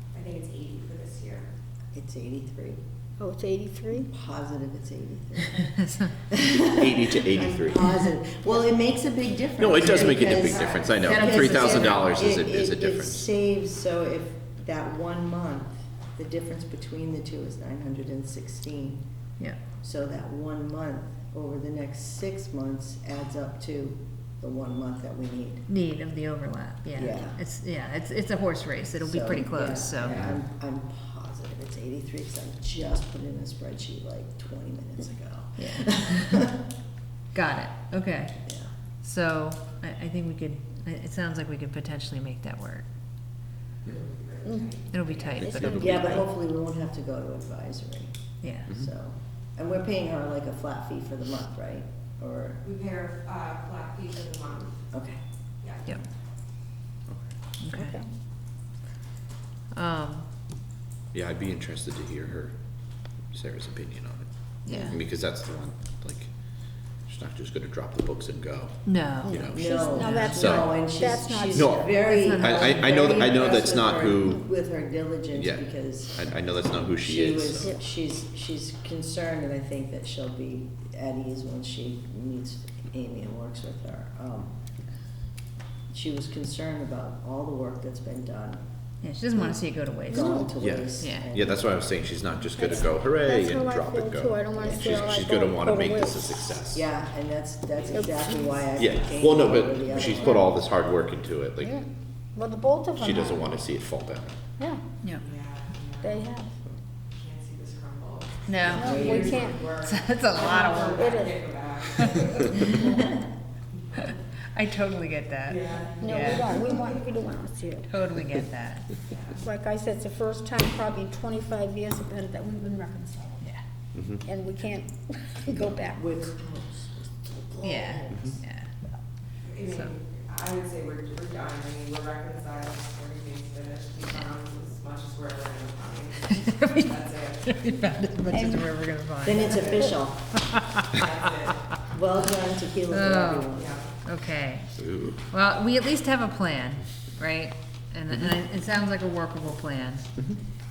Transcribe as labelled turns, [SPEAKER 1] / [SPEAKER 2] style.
[SPEAKER 1] I think it's eighty for this year.
[SPEAKER 2] It's eighty-three.
[SPEAKER 3] Oh, it's eighty-three?
[SPEAKER 2] Positive it's eighty-three.
[SPEAKER 4] So-
[SPEAKER 5] 80 to 83.
[SPEAKER 2] I'm Positive. Well, it makes a big difference.
[SPEAKER 5] No, it does make a di- big
[SPEAKER 2] because-
[SPEAKER 5] difference, I know,
[SPEAKER 4] Yeah, because
[SPEAKER 5] three thousand dollars is a,
[SPEAKER 2] It-
[SPEAKER 5] is a
[SPEAKER 2] it- It
[SPEAKER 5] difference.
[SPEAKER 2] saves, so if that one month, the difference between the two is nine hundred and sixteen.
[SPEAKER 4] Yeah,
[SPEAKER 2] So that one month over the next six months adds up to the one month that we need.
[SPEAKER 4] need of the overlap,
[SPEAKER 2] Yeah.
[SPEAKER 4] yeah. It's, yeah, it's, it's a horse race, it'll be
[SPEAKER 2] So,
[SPEAKER 4] pretty
[SPEAKER 2] yeah,
[SPEAKER 4] close, so.
[SPEAKER 2] yeah, I'm, I'm positive it's eighty-three, because I just put in a spreadsheet like twenty minutes ago.
[SPEAKER 4] Yeah. Got it, okay.
[SPEAKER 2] Yeah.
[SPEAKER 4] So I, I think we could, it, it sounds like we could potentially make that work.
[SPEAKER 3] Mm.
[SPEAKER 4] It'll be tight,
[SPEAKER 3] It's
[SPEAKER 4] but,
[SPEAKER 3] gonna
[SPEAKER 4] it'll-
[SPEAKER 3] be-
[SPEAKER 2] Yeah, but hopefully we won't have to go to advisory,
[SPEAKER 4] yeah.
[SPEAKER 5] Mhm.
[SPEAKER 2] so, and we're paying her like a flat fee for the month, right? Or,
[SPEAKER 1] We pay her, uh, flat fee for the month,
[SPEAKER 2] okay.
[SPEAKER 1] yeah.
[SPEAKER 4] Yep.
[SPEAKER 3] Okay.
[SPEAKER 4] Okay. Um,
[SPEAKER 5] Yeah, I'd be interested to hear her, Sarah's opinion on it.
[SPEAKER 4] yeah,
[SPEAKER 5] Because that's the one, like, she's not just gonna drop the books and go.
[SPEAKER 4] no.
[SPEAKER 5] You know,
[SPEAKER 3] She's- no, that's
[SPEAKER 5] So-
[SPEAKER 2] No,
[SPEAKER 3] not,
[SPEAKER 2] and she's,
[SPEAKER 3] that's not.
[SPEAKER 2] she's
[SPEAKER 5] No.
[SPEAKER 2] very.
[SPEAKER 4] That's
[SPEAKER 5] not- I- I- I know that- I know that's not
[SPEAKER 2] very impressed with
[SPEAKER 5] who-
[SPEAKER 2] her- With her diligence,
[SPEAKER 5] Yeah.
[SPEAKER 2] because
[SPEAKER 5] I, I know that's not who she
[SPEAKER 2] she
[SPEAKER 5] is,
[SPEAKER 2] was,
[SPEAKER 5] so.
[SPEAKER 2] she's, she's concerned, and I think that she'll be at ease when she meets Amy and works with her. Um, She was concerned about all the work that's been done,
[SPEAKER 4] Yeah, she doesn't want to see it go to waste.
[SPEAKER 2] going to
[SPEAKER 5] Yeah.
[SPEAKER 2] waste.
[SPEAKER 4] Yeah.
[SPEAKER 2] and-
[SPEAKER 5] Yeah, that's why I was saying, she's not just gonna
[SPEAKER 3] That's-
[SPEAKER 5] go hooray
[SPEAKER 3] that's how
[SPEAKER 5] and
[SPEAKER 3] I
[SPEAKER 5] drop
[SPEAKER 3] feel,
[SPEAKER 5] and go.
[SPEAKER 3] too. I don't wanna feel
[SPEAKER 5] She's-
[SPEAKER 3] like
[SPEAKER 5] She's gonna
[SPEAKER 3] I'll
[SPEAKER 5] wanna
[SPEAKER 3] go to
[SPEAKER 5] make this a
[SPEAKER 3] waste.
[SPEAKER 5] success.
[SPEAKER 2] Yeah, and that's, that's exactly why I
[SPEAKER 5] Yeah,
[SPEAKER 2] became.
[SPEAKER 5] well, no,
[SPEAKER 2] over the
[SPEAKER 5] but
[SPEAKER 2] other
[SPEAKER 5] she's
[SPEAKER 2] one.
[SPEAKER 5] put all this hard work into it,
[SPEAKER 3] Yeah.
[SPEAKER 5] like,
[SPEAKER 3] Well, the both of them.
[SPEAKER 5] she doesn't
[SPEAKER 3] have.
[SPEAKER 5] wanna see it fall down.
[SPEAKER 3] Yeah,
[SPEAKER 4] Yeah.
[SPEAKER 1] Yeah, yeah.
[SPEAKER 3] they have.
[SPEAKER 1] Can't see this crumble.
[SPEAKER 4] No,
[SPEAKER 3] No, we can't.
[SPEAKER 4] that's a lot of work.
[SPEAKER 3] It is.
[SPEAKER 4] I totally get that.
[SPEAKER 1] Yeah.
[SPEAKER 3] No, we
[SPEAKER 4] Yeah.
[SPEAKER 3] don't, we want, we don't want to see it.
[SPEAKER 4] Totally get that.
[SPEAKER 3] Like I said, it's the first time probably in twenty-five years about it that we've been reconciled.
[SPEAKER 4] Yeah.
[SPEAKER 5] Mm-hmm.
[SPEAKER 3] And we can't go back.
[SPEAKER 2] We're close.
[SPEAKER 4] Yeah. Yeah.
[SPEAKER 1] I mean, I would say we're, we're done, I mean, we're reconciled, everything's finished, we found as much as we're ever gonna find. That's it,
[SPEAKER 4] We found as much as we're ever gonna
[SPEAKER 2] Then
[SPEAKER 4] find.
[SPEAKER 2] it's official,
[SPEAKER 1] that's
[SPEAKER 2] well done tequila for
[SPEAKER 4] Oh.
[SPEAKER 1] it,
[SPEAKER 2] everyone.
[SPEAKER 1] yeah.
[SPEAKER 4] Okay.
[SPEAKER 5] Ooh.
[SPEAKER 4] Well, we at least have a plan, right? And, and I- it sounds like a Mm-hmm. workable plan.